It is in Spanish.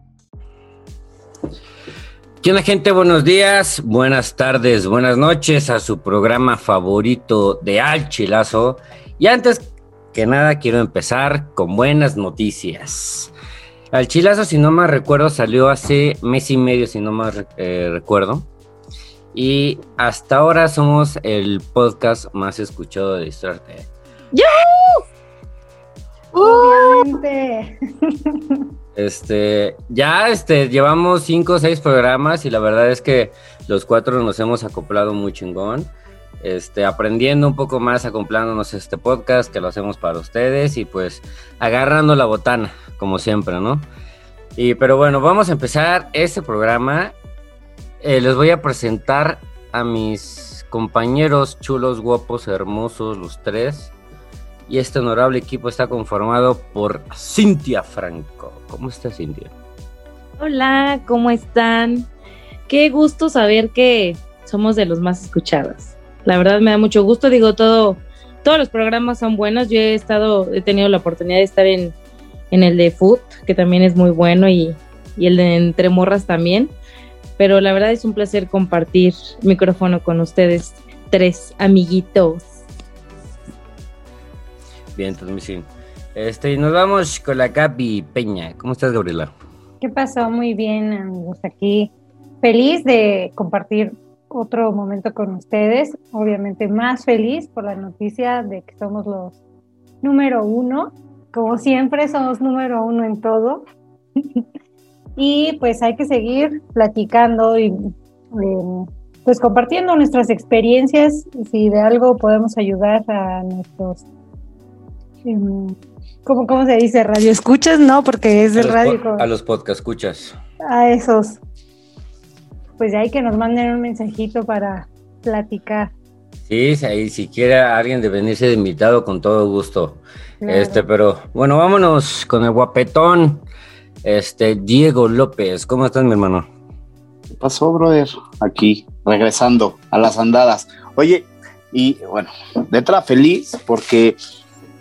¿Qué gente? Buenos días, buenas tardes, buenas noches a su programa favorito de Al Chilazo. Y antes que nada quiero empezar con buenas noticias. Al Chilazo, si no más recuerdo, salió hace mes y medio, si no más eh, recuerdo. Y hasta ahora somos el podcast más escuchado de Distrarte. Obviamente. Este, ya este, llevamos cinco o seis programas y la verdad es que los cuatro nos hemos acoplado muy chingón. Este, aprendiendo un poco más, acoplándonos a este podcast que lo hacemos para ustedes y pues agarrando la botana, como siempre, ¿no? Y pero bueno, vamos a empezar este programa eh, les voy a presentar a mis compañeros chulos, guapos, hermosos, los tres. Y este honorable equipo está conformado por Cintia Franco. ¿Cómo está Cintia? Hola, ¿cómo están? Qué gusto saber que somos de los más escuchados. La verdad me da mucho gusto, digo, todo, todos los programas son buenos. Yo he estado, he tenido la oportunidad de estar en, en el de Food, que también es muy bueno, y, y el de Entre Morras también pero la verdad es un placer compartir micrófono con ustedes, tres amiguitos. Bien, transmisión. Este, y nos vamos con la Gaby Peña. ¿Cómo estás, Gabriela? ¿Qué pasó? Muy bien, amigos. Aquí feliz de compartir otro momento con ustedes. Obviamente más feliz por la noticia de que somos los número uno. Como siempre, somos número uno en todo. y pues hay que seguir platicando y em, pues compartiendo nuestras experiencias, si de algo podemos ayudar a nuestros, em, ¿cómo, ¿cómo, se dice? Radio escuchas, ¿no? Porque es de radio. a los podcast escuchas. A esos. Pues ya hay que nos manden un mensajito para platicar. Sí, si, si quiere alguien de venirse de invitado, con todo gusto. Este, pero bueno, vámonos con el guapetón. Este, Diego López, ¿cómo estás, mi hermano? ¿Qué pasó, brother? Aquí, regresando a las andadas. Oye, y bueno, de entrada feliz porque